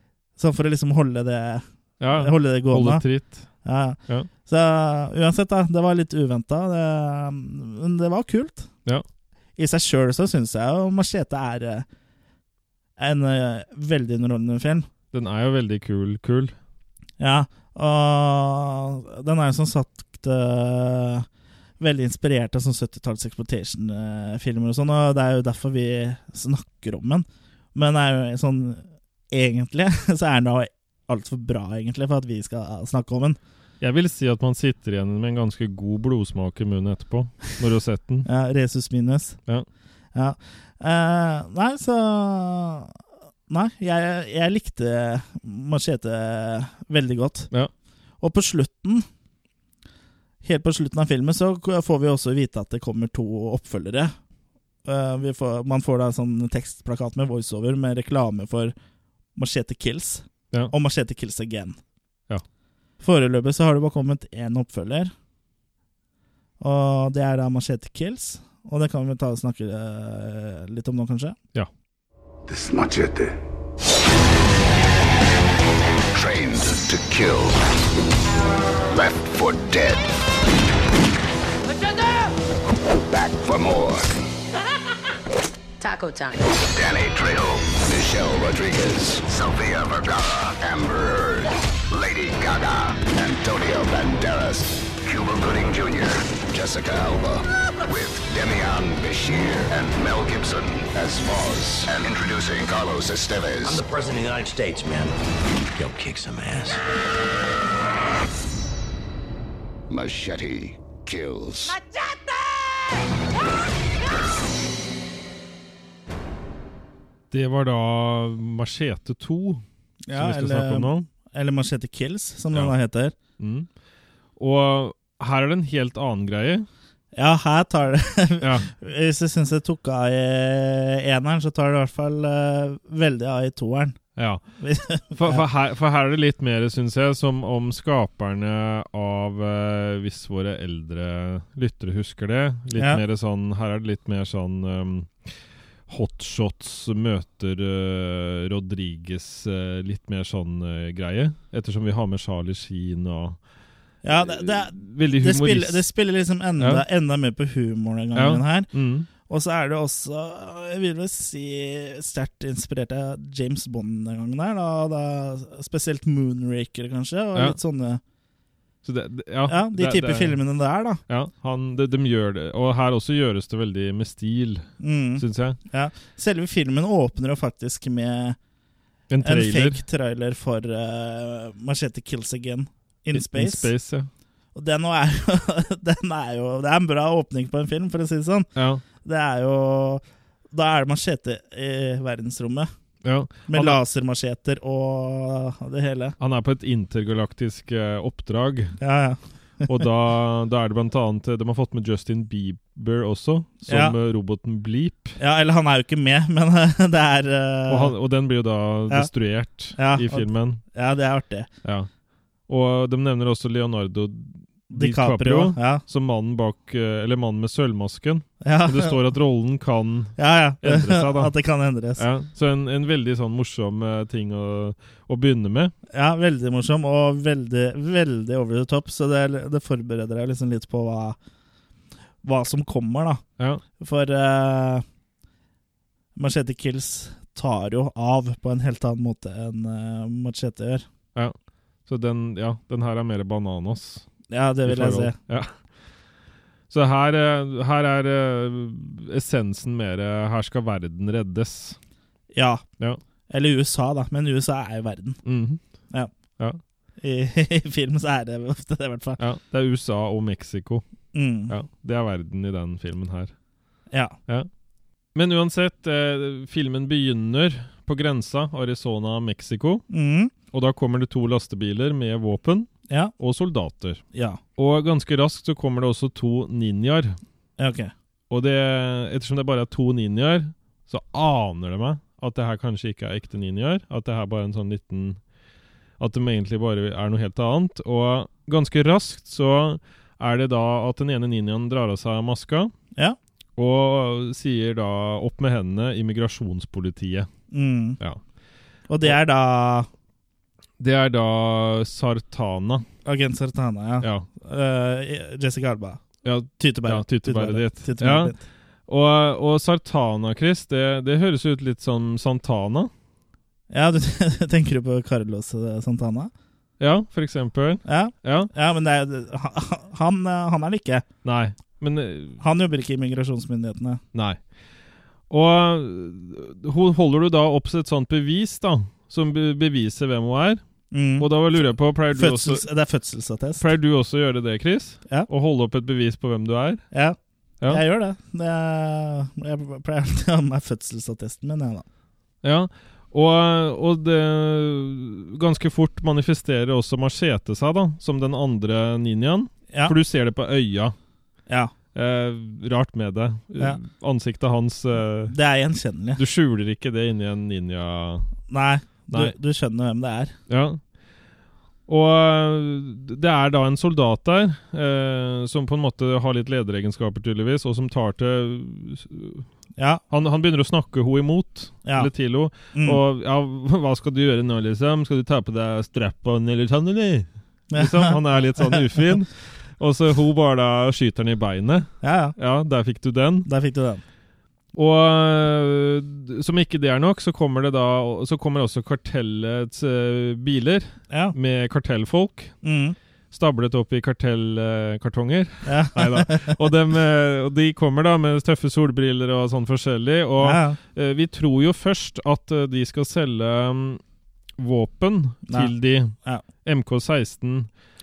sånn for å liksom holde det, ja. ja. holde det gående. Holde tritt. Ja. Ja. Så uansett, da. Det var litt uventa. det- Men det var kult. Ja. I seg sjøl så syns jeg jo Machete er eh, en eh, veldig underholdende film. Den er jo veldig kul, kul. Ja. Og den er jo som sagt eh, veldig inspirert av sånn 70-talls exploitation-filmer og sånn, og det er jo derfor vi snakker om den. Men det er jo sånn Egentlig så er den jo altfor bra, egentlig, for at vi skal snakke om den. Jeg vil si at man sitter igjen med en ganske god blodsmak i munnen etterpå, når du har sett den. Ja, Resus minus. Mm. Ja. Ja. Eh, nei, så Nei, jeg, jeg likte Machete veldig godt. Ja. Og på slutten Helt på slutten av filmen så får vi også vite at det kommer to oppfølgere. Eh, vi får, man får da en sånn tekstplakat med voiceover med reklame for Machete Kills Ja. og Machete Kills Again. Ja. Foreløpig så har det bare kommet én oppfølger, og det er da Machete Kills. Og det kan vi ta og snakke eh, litt om nå, kanskje. This machete. Trained to kill. Left for dead. Back for more. Taco time. Danny Trejo, Michelle Rodriguez, Sofia Vergara, Amber Heard, Lady Gaga, Antonio Banderas, Cuba Gooding Jr., Jessica Alba, with Demian Bashir and Mel Gibson as Voz, and introducing Carlos Estevez. I'm the President of the United States, man. Go kick some ass. Machete kills. Ah, Det var da Machete 2, som vi skal snakke om nå. um, eller Machete Kills, som den um, Ja. da heter. Mm. Og her er det en helt annen greie. Ja, her tar det Ja, Hvis jeg syns det tok av i eneren, så tar det i hvert fall eh, veldig av i toeren. ja. For, for, her, for her er det litt mer, syns jeg, som om skaperne av eh, Hvis våre eldre lyttere husker det. Litt Ja. mer sånn Her er det litt mer sånn um, Hotshots møter eh, Rodriguez eh, Litt mer sånn eh, greie. Ettersom vi har med Charlie Sheen og ja, det, det, Veldig det, humorist. spiller, det spiller liksom enda, Ja. enda mer på humoren den Ja. gangen her. Mm. Og så er det også, jeg vil vel si, sterkt inspirert av James Bond den gangen her. Da, da, spesielt Moonraker, kanskje, og Ja. litt sånne Så det, det, ja, Ja, de det- typer det- filmene der, da. Ja, han, de, de gjør det. Og her også gjøres det veldig med stil, Mm. syns jeg. Ja. Selve filmen åpner jo faktisk med En en trailer. fake trailer for eh, Machete Kills Again in, Space. In space ja. Og den nå er, jo- den er jo Det er en bra åpning på en film, for å si det sånn. ja. Det er jo Da er det machete i verdensrommet. ja. Med Han, er, lasermacheter og det hele. han er på et intergalaktisk eh, oppdrag, Ja, ja. og da, da er det blant annet eh, De har fått med Justin Bieber også, som Ja. eh, roboten Bleep. ja, eller han er jo ikke med, men det er eh, Og, han, og den blir jo da Ja. destruert Ja, i og- filmen. Ja, det er artig. Ja. Og de nevner også Leonardo DiCaprio. DiCaprio. Ja. Som mannen bak eh, Eller mannen med sølvmasken. Ja. Og det står at rollen kan ja, ja. Endre seg, da. At det kan endres. Ja, så en, en veldig sånn morsom eh, ting å, å begynne med. Ja, veldig morsom og veldig, veldig over the top, så det, det forbereder deg liksom litt på hva, hva som kommer, da. Ja, For eh, Machete Kills tar jo av på en helt annen måte enn eh, Machete gjør. ja. Så den, ja, den her er mer bananas. Ja, det i vil jeg si. forhold. Ja. Så her, eh, her er eh, essensen mer eh, Her skal verden reddes. Ja. Ja. Eller USA, da. Men USA er jo verden. Mhm. I, i film så er det ofte det, i hvert fall. ja, Det er USA og Mexico. Mm. Ja, det er verden i den filmen her. Ja. Men uansett, eh, filmen begynner på grensa Arizona-Mexico. Mm. Og da kommer det to lastebiler med våpen. Ja. og soldater. Ja. Og ganske raskt så kommer det også to ninjaer. ja ok. Og det, ettersom det bare er to ninjaer, så aner det meg at det her kanskje ikke er ekte ninjaer. At det her bare er en sånn liten At de egentlig bare er noe helt annet. Og ganske raskt så er det da at den ene ninjaen drar av seg maska. Ja. Og sier da 'opp med hendene, immigrasjonspolitiet'. Mm. Ja. Og det er da Det er da Sartana. Agent Sartana, ja. Ja. Eh, Jessica Alba. ja. Tyteberg. Ja, tyttebæret ditt. Tyttebæret Ja. ditt. Og, og Sartana, Chris, det, det høres ut litt som Santana. Ja, du tenker du på Carlos eh, Santana? Ja, for eksempel. Ja, Ja. ja men det er, han, eh, han er det ikke. Nei. Men eh, Han jobber ikke i migrasjonsmyndighetene. Nei. Og øh, ho- holder du da opp et sånt bevis, da, som be- beviser hvem hun er? Mm. Og da lurer jeg på, pleier du, også, Fødsels, det er fødselsattest. pleier du også å gjøre det, Chris? Ja. Å holde opp et bevis på hvem du er? Ja. Ja. Jeg gjør det. det er, jeg pleier alltid å ha med meg fødselsattesten min. Jeg, da. Ja. Og, og det ganske fort manifesterer også Machete seg, da, som den andre ninjaen. Ja. For du ser det på øya. ja. Eh, rart med det. Ja. Ansiktet hans eh, Det er gjenkjennelig. Du skjuler ikke det inni en ninja... Nei, du, Nei. du skjønner hvem det er. Ja. Og øh, det er da en soldat der, eh, som på en måte har litt lederegenskaper, tydeligvis, og som tar til Ja. Han, han begynner å snakke henne imot, ja. eller til henne. Mm. Og ja, 'Hva skal du gjøre nå, liksom? Skal du ta på deg strap-on eller sånn, eller?' Liksom. Han er litt sånn ufin. Og så hun bare da skyter han i beinet. ja, ja. Ja, der fikk du den. Der fikk du den. Og øh, d- som ikke det er nok, så kommer det da Så kommer også kartellets øh, biler Ja. med kartellfolk. Mm. stablet opp i kartellkartonger. Ja. Neida. Og, dem, eh, og de kommer da med tøffe solbriller og sånn forskjellig. Og Ja, ja. eh, vi tror jo først at eh, de skal selge mm, våpen Nei. til de. Ja. MK16.